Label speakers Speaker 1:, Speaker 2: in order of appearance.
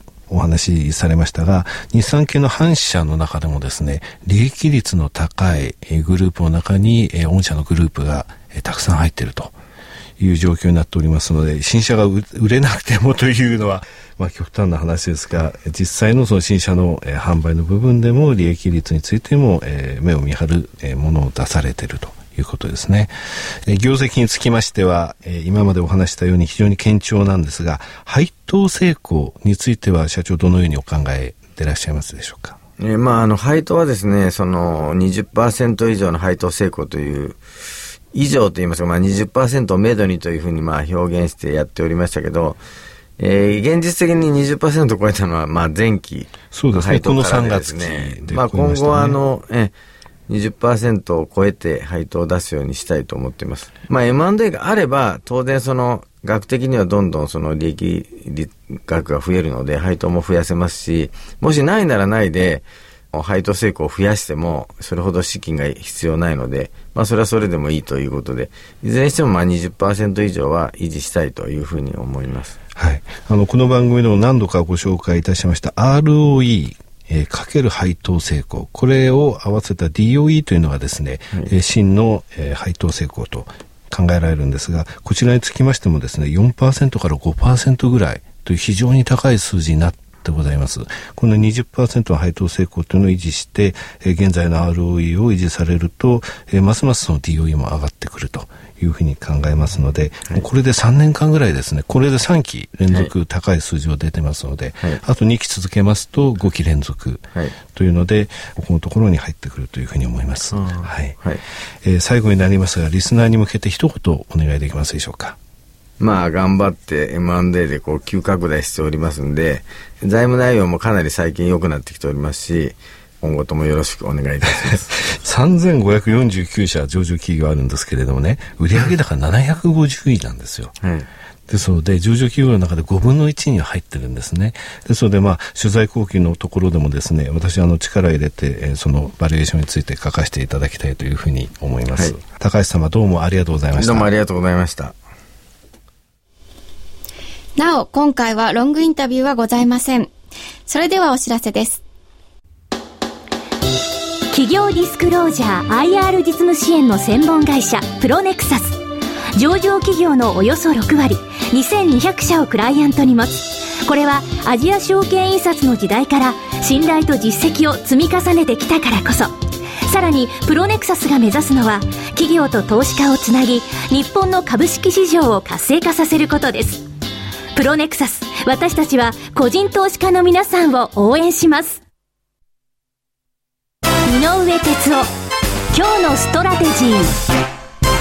Speaker 1: お話しされましたが、日産系の反社の中でもですね、利益率の高いグループの中に、御社のグループがたくさん入っていると。いう状況になっておりますので、新車が売れなくてもというのは、まあ、極端な話ですが、実際のその新車の、え販売の部分でも利益率についても、え目を見張る、えものを出されていると。いうことですね。え業績につきましては、え今までお話したように非常に堅調なんですが、配当成功については社長どのようにお考えでいらっしゃいますでしょうか？
Speaker 2: えまあ、あの、配当はですね、その20%以上の配当成功という、以上と言いますか、まあ20%をめどにというふうにまあ表現してやっておりましたけど、えー、現実的に20%超えたのは、まあ前期、
Speaker 1: そうですね、この3月期で、
Speaker 2: まあ今後はあの、え20%を超えて配当を出すようにしたいと思っています。まあ M&A があれば、当然その、額的にはどんどんその利益額が増えるので、配当も増やせますし、もしないならないで、配当成功を増やしても、それほど資金が必要ないので、まあそれはそれでもいいということで、いずれにしてもまあ20%以上は維持したいというふうに思います。
Speaker 1: はい。あの、この番組でも何度かご紹介いたしました ROE、えー、かける配当成功。これを合わせた DOE というのがですね、はい、えー、真の、えー、配当成功と考えられるんですが、こちらにつきましてもですね、4%から5%ぐらいという非常に高い数字になってでございます。この20%の配当成功というのを維持して、えー、現在の ROE を維持されると、えー、ますますその DOE も上がってくるというふうに考えますので、はい、これで3年間ぐらいですね、これで3期連続高い数字を出てますので、はい、あと2期続けますと5期連続というので、ここのところに入ってくるというふうに思います。はい。はい、えー、最後になりますが、リスナーに向けて一言お願いできますでしょうか。
Speaker 2: まあ、頑張って M&A でこう急拡大しておりますんで、財務内容もかなり最近良くなってきておりますし、今後ともよろしくお願いいたします。
Speaker 1: 3549社上場企業あるんですけれどもね、売上高750位なんですよ。はいですので、上場企業の中で5分の1に入ってるんですね。ですので、まあ、取材後期のところでもですね、私はあの力入れて、えー、そのバリエーションについて書かせていただきたいというふうに思います。はい、高橋様どうもありがとうございました。
Speaker 2: どうもありがとうございました。
Speaker 3: なお、今回はロングインタビューはございません。それではお知らせです。
Speaker 4: 企業ディスクロージャー IR 実務支援の専門会社プロネクサス上場企業のおよそ6割2200社をクライアントに持つこれはアジア証券印刷の時代から信頼と実績を積み重ねてきたからこそさらにプロネクサスが目指すのは企業と投資家をつなぎ日本の株式市場を活性化させることですプロネクサス。私たちは個人投資家の皆さんを応援します。井上哲夫。今日のストラテジー。